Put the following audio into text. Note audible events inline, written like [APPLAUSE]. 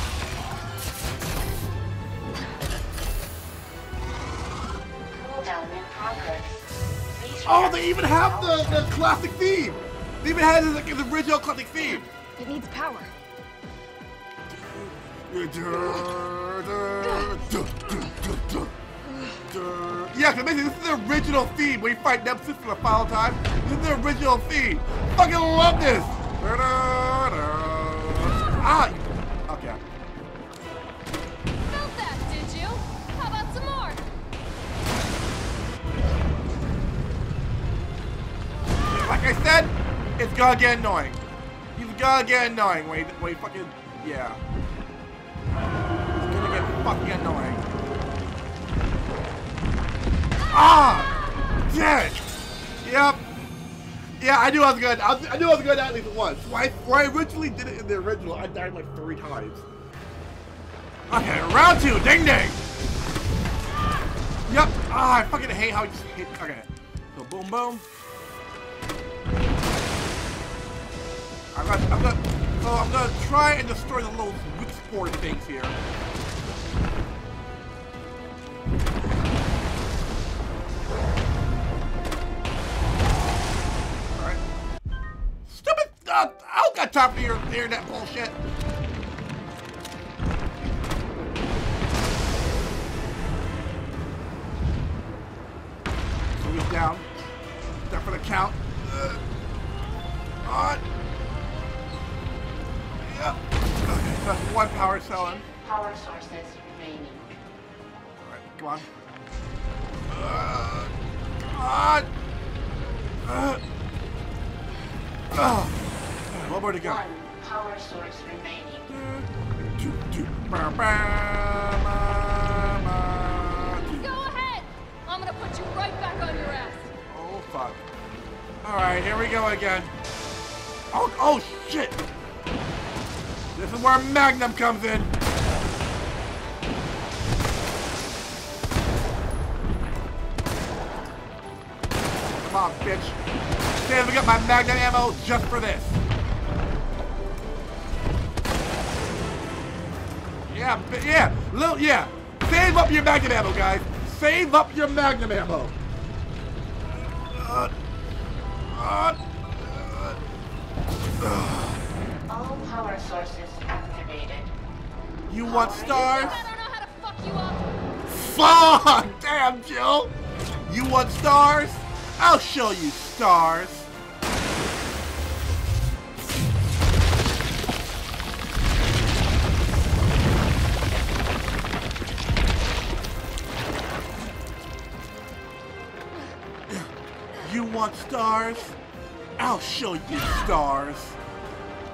Cooldown in progress. Please Oh, they even have the, the classic theme! They even had like, the original classic theme! It needs power. Yeah, cause basically this is the original theme when you fight Nemesis for the final time. This is the original theme. Fucking love this. Ah, okay. Felt that, did you? How about some more? Like I said, it's gonna get annoying. He's gonna get annoying when he, when he fucking yeah. It's gonna get fucking annoying. Ah! Dead! Yep. Yeah, I knew I was gonna. I, was, I knew I was die at least once. When I, I originally did it in the original, I died like three times. Okay, round two, ding ding. Yep. Ah, I fucking hate how he just hit. Okay. So boom boom. I'm gonna, I'm gonna, so I'm gonna try and destroy the little weak sport things here. I don't got time for your internet bullshit. He's down. Down for the count. Uh, on. Yep. Okay, so that's one power cell in. Power sources remaining. Alright, come on. Uh, come on! Uh, uh, one more to go. One power source remaining. Do, do, ba, ba, ma, ma, do. Go ahead! I'm gonna put you right back on your ass. Oh, fuck. Alright, here we go again. Oh, oh shit! This is where Magnum comes in. Come on, bitch. Saving up my Magnum ammo just for this. Yeah, bi- yeah, little, yeah. Save up your Magnum ammo, guys. Save up your Magnum ammo. Uh, uh, All power sources activated. you want stars? I don't know how to fuck you up. Fuck! [LAUGHS] Damn, Jill! You want stars? I'll show you stars. Want stars? I'll show you stars.